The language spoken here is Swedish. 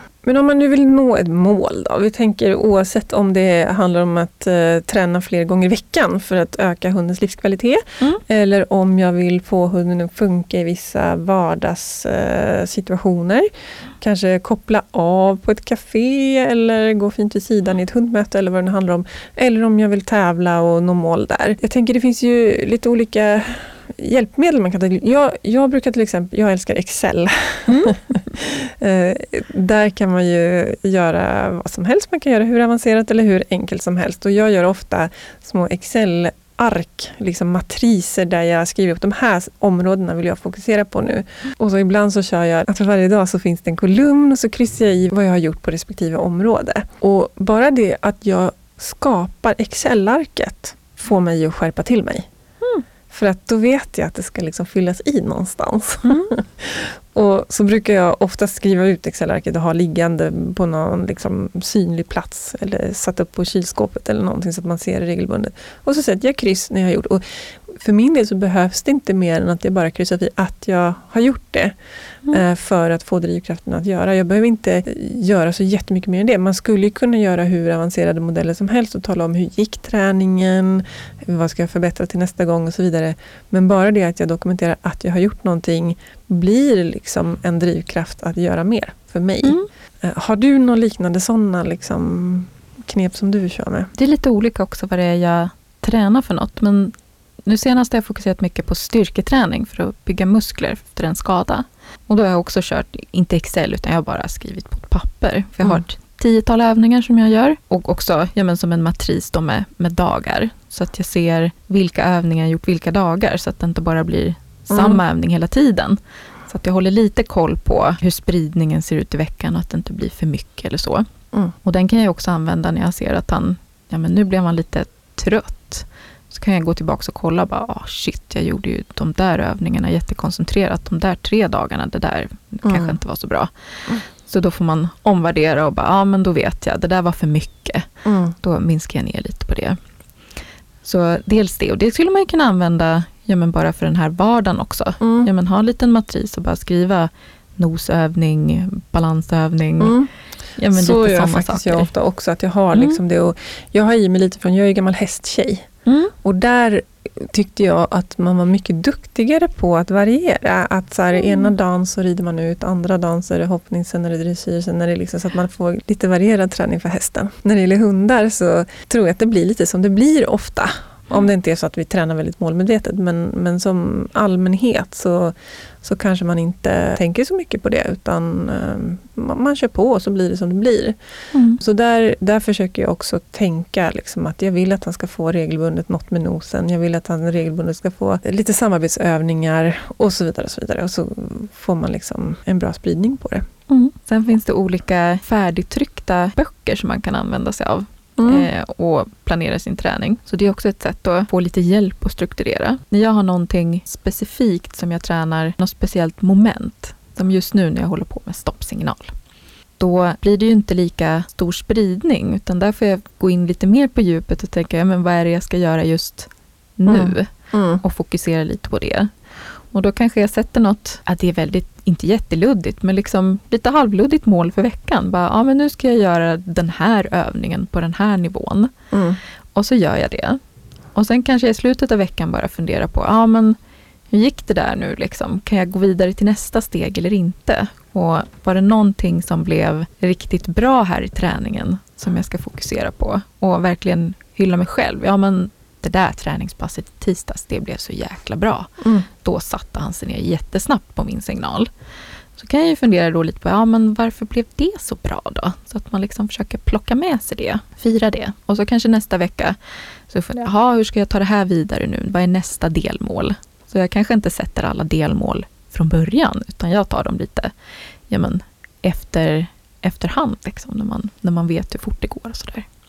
Men om man nu vill nå ett mål då? Vi tänker oavsett om det handlar om att eh, träna fler gånger i veckan för att öka hundens livskvalitet. Mm. Eller om jag vill få hunden att funka i vissa vardagssituationer. Eh. Kanske koppla av på ett café eller gå fint vid sidan i ett hundmöte eller vad det nu handlar om. Eller om jag vill tävla och nå mål där. Jag tänker det finns ju lite olika hjälpmedel man kan ta. Jag, jag brukar till exempel, jag älskar Excel. Mm. Eh, där kan man ju göra vad som helst. Man kan göra hur avancerat eller hur enkelt som helst. Och jag gör ofta små Excel-ark, liksom matriser där jag skriver upp de här områdena vill jag fokusera på nu. Och så ibland så kör jag att för varje dag så finns det en kolumn och så kryssar jag i vad jag har gjort på respektive område. Och bara det att jag skapar Excel-arket får mig att skärpa till mig. För att då vet jag att det ska liksom fyllas i någonstans. Mm. och så brukar jag ofta skriva ut Excel-arket och ha liggande på någon liksom synlig plats eller satt upp på kylskåpet eller någonting så att man ser det regelbundet. Och så sätter jag kryss när jag har gjort. Och för min del så behövs det inte mer än att jag bara kryssar i att jag har gjort det. Mm. eh, För att få drivkraften att göra. Jag behöver inte göra så jättemycket mer än det. Man skulle ju kunna göra hur avancerade modeller som helst och tala om hur gick träningen, vad ska jag förbättra till nästa gång och så vidare. Men bara det att jag dokumenterar att jag har gjort någonting blir liksom en drivkraft att göra mer för mig. Mm. Eh, Har du några liknande sådana liksom knep som du kör med? Det är lite olika också vad det är jag tränar för något. Men nu senast har jag fokuserat mycket på styrketräning för att bygga muskler efter en skada. Och då har jag också kört, inte Excel, utan jag har bara skrivit på ett papper. För jag har Mm. ett tiotal övningar som jag gör. Och också ja, men som en matris då med, med dagar. Så att jag ser vilka övningar jag gjort vilka dagar. Så att det inte bara blir samma Mm. övning hela tiden. Så att jag håller lite koll på hur spridningen ser ut i veckan och att det inte blir för mycket eller så. Mm. Och den kan jag också använda när jag ser att han, ja men nu blev han lite trött. Så kan jag gå tillbaka och kolla bara, ah, shit, jag gjorde ju de där övningarna jättekoncentrerat de där tre dagarna. Det där kanske inte var så bra. Mm. Så då får man omvärdera och bara, ja ah, men då vet jag, det där var för mycket. Mm. Då minskar jag ner lite på det. Så dels det, och det skulle man ju kunna använda ja, men bara för den här vardagen också. Mm. Ja, men ha en liten matris och bara skriva nosövning, balansövning. Mm. Ja, men så lite gör sådana faktiskt jag ofta också. Att jag har Mm. liksom det och jag har i mig lite från, jag är ju gammal hästtjej. Mm. Och där tyckte jag att man var mycket duktigare på att variera. Att så här, Mm. ena dagen så rider man ut, andra dagen så är det hoppning, sen är det dressyr, sen är det liksom så att man får lite varierad träning för hästen. När det gäller hundar så tror jag att det blir lite som det blir ofta. Om det inte är så att vi tränar väldigt målmedvetet. Men, men som allmänhet så, så kanske man inte tänker så mycket på det. Utan eh, man, man kör på och så blir det som det blir. Mm. Så där, där försöker jag också tänka liksom att jag vill att han ska få regelbundet något med nosen. Jag vill att han regelbundet ska få lite samarbetsövningar och så vidare. Och så vidare. Och så får man liksom en bra spridning på det. Mm. Sen finns det olika färdigtryckta böcker som man kan använda sig av eh, och planera sin träning. Så det är också ett sätt att få lite hjälp att strukturera. När jag har någonting specifikt som jag tränar, något speciellt moment, som just nu när jag håller på med stoppsignal, då blir det ju inte lika stor spridning, utan där får jag gå in lite mer på djupet och tänka, ja, men vad är det jag ska göra just nu? Mm. Mm. och fokusera lite på det. Och då kanske jag sätter något, ja, det är väldigt, inte jätteluddigt, men liksom lite halvluddigt mål för veckan. Bara, ja men nu ska jag göra den här övningen på den här nivån. Mm. Och så gör jag det. Och sen kanske i slutet av veckan bara funderar på, ja men hur gick det där nu liksom? Kan jag gå vidare till nästa steg eller inte? Och var det någonting som blev riktigt bra här i träningen som jag ska fokusera på och verkligen hylla mig själv? Ja men det där träningspasset i tisdags, det blev så jäkla bra. Mm. Då satte han sig ner jättesnabbt på min signal. Så kan jag ju fundera då lite på, ja men varför blev det så bra då? Så att man liksom försöker plocka med sig det, fira det. Och så kanske nästa vecka så funderar jag, jaha, hur ska jag ta det här vidare nu? Vad är nästa delmål? Så jag kanske inte sätter alla delmål från början, utan jag tar dem lite ja, men, efter, efterhand, liksom, när, man, när man vet hur fort det går och sådär.